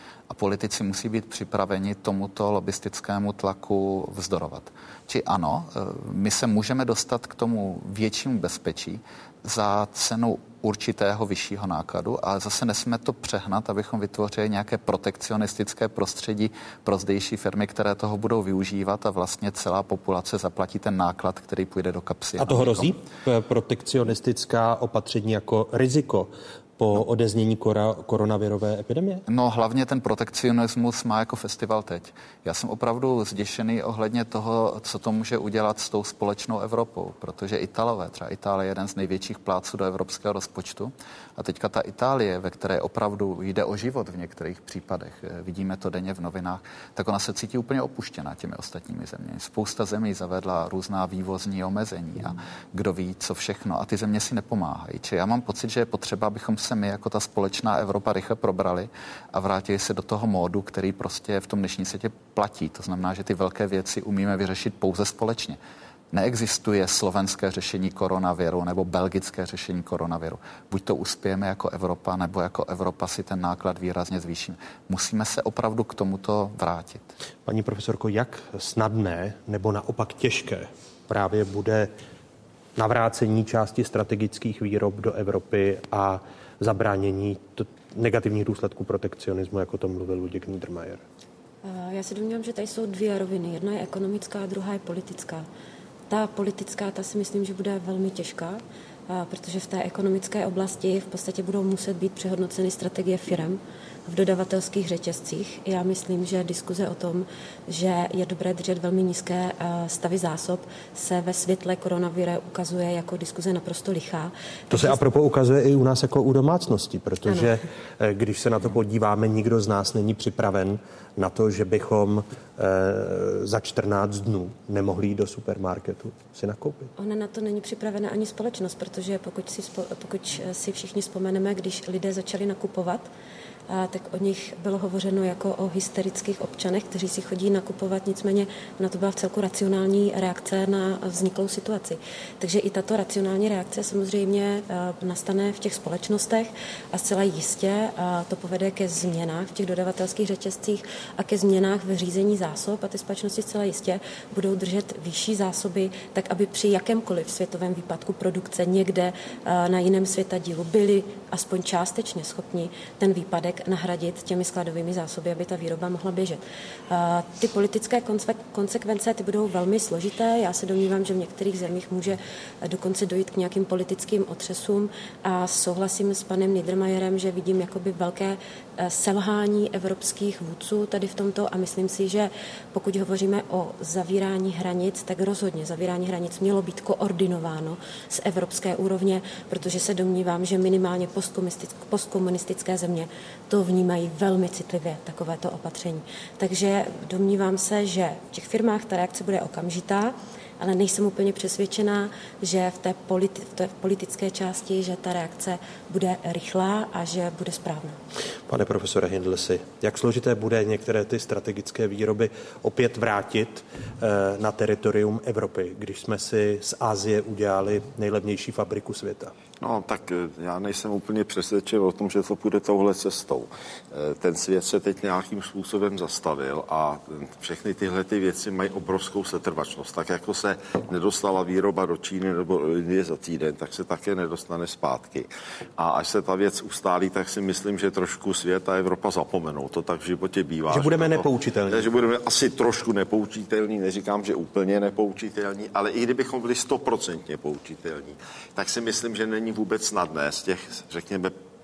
A politici musí být připraveni tomuto lobistickému tlaku vzdorovat. Či ano, eh, my se můžeme dostat k tomu většímu bezpečí za cenu určitého vyššího nákladu, ale zase nesmíme to přehnat, abychom vytvořili nějaké protekcionistické prostředí pro zdejší firmy, které toho budou využívat a vlastně celá populace zaplatí ten náklad, který půjde do kapsy. A to hrozí protekcionistická opatření jako riziko po odeznění kora, koronavirové epidemie? No hlavně ten protekcionismus má jako festival teď. Já jsem opravdu zděšený ohledně toho, co to může udělat s tou společnou Evropou, protože Italové, třeba Itálie je jeden z největších pláců do evropského rozpočtu a teďka ta Itálie, ve které opravdu jde o život v některých případech, eh, vidíme to denně v novinách, tak ona se cítí úplně opuštěná těmi ostatními zeměmi. Spousta zemí zavedla různá vývozní omezení a kdo ví, co všechno a ty země si nepomáhají. Či já mám pocit, že je potřeba, abychom se my jako ta společná Evropa rychle probrali a vrátili se do toho módu, který prostě v tom dnešní světě platí. To znamená, že ty velké věci umíme vyřešit pouze společně. Neexistuje slovenské řešení koronaviru nebo belgické řešení koronaviru. Buď to uspějeme jako Evropa, nebo jako Evropa si ten náklad výrazně zvýšíme. Musíme se opravdu k tomuto vrátit. Paní profesorko, jak snadné nebo naopak těžké právě bude navrácení části strategických výrob do Evropy a zabránění negativních důsledků protekcionismu, jako to mluvil Luděk Niedermayer? Eh, já si domnívám, že tady jsou dvě roviny. Jedna je ekonomická a druhá je politická. Ta politická, ta si myslím, že bude velmi těžká, eh, protože v té ekonomické oblasti v podstatě budou muset být přehodnoceny strategie firm v dodavatelských řetězcích. Já myslím, že diskuze o tom, že je dobré držet velmi nízké eh, stavy zásob, se ve světle koronavire ukazuje jako diskuze naprosto lichá. To se apropo ukazuje i u nás jako u domácnosti, protože ano. Eh, když se na to podíváme, nikdo z nás není připraven na to, že bychom e, za 14 dnů nemohli jít do supermarketu si nakoupit. Ona na to není připravena ani společnost, protože pokud si, pokud si všichni vzpomeneme, když lidé začali nakupovat, začátek o nich bylo hovořeno jako o hysterických občanech, kteří si chodí nakupovat, nicméně na to byla v celku racionální reakce na vzniklou situaci. Takže i tato racionální reakce samozřejmě eh, nastane v těch společnostech a zcela jistě to povede ke změnách v těch dodavatelských řetězcích a ke změnách ve řízení zásob a ty společnosti zcela jistě budou držet vyšší zásoby, tak aby při jakémkoliv světovém výpadku produkce někde eh, na jiném světa dílu byli aspoň částečně schopni ten výpadek nahradit těmi skladovými zásoby, aby ta výroba mohla běžet. Ty politické konsekvence ty budou velmi složité. Já se domnívám, že v některých zemích může dokonce dojít k nějakým politickým otřesům a souhlasím s panem Niedermayerem, že vidím jakoby velké eh, selhání evropských vůdců tady v tomto a myslím si, že pokud hovoříme o zavírání hranic, tak rozhodně zavírání hranic mělo být koordinováno z evropské úrovně, protože se domnívám, že minimálně postkomunistické země to vnímají velmi citlivě, takovéto opatření. Takže domnívám se, že v těch firmách ta reakce bude okamžitá, ale nejsem úplně přesvědčená, že v té, politi- v té politické části, že ta reakce bude rychlá a že bude správná. Pane profesore Hindlesi, jak složité bude některé ty strategické výroby opět vrátit eh, na teritorium Evropy, když jsme si z Ázie udělali nejlevnější fabriku světa? No, tak eh, já nejsem úplně přesvědčen o tom, že to půjde touhle cestou. Eh, ten svět se teď nějakým způsobem zastavil a všechny tyhle ty věci mají obrovskou setrvačnost. Tak jako se nedostala výroba do Číny nebo Indie za týden, tak se také nedostane zpátky. A až se ta věc ustálí, tak si myslím, že trošku svět a Evropa zapomenou. To tak v životě bývá. Že budeme že to, nepoučitelní. Že budeme asi trošku nepoučitelní, neříkám, že úplně nepoučitelní, ale i kdybychom byli stoprocentně poučitelní, tak si myslím, že není vůbec snadné z těch, řekněme,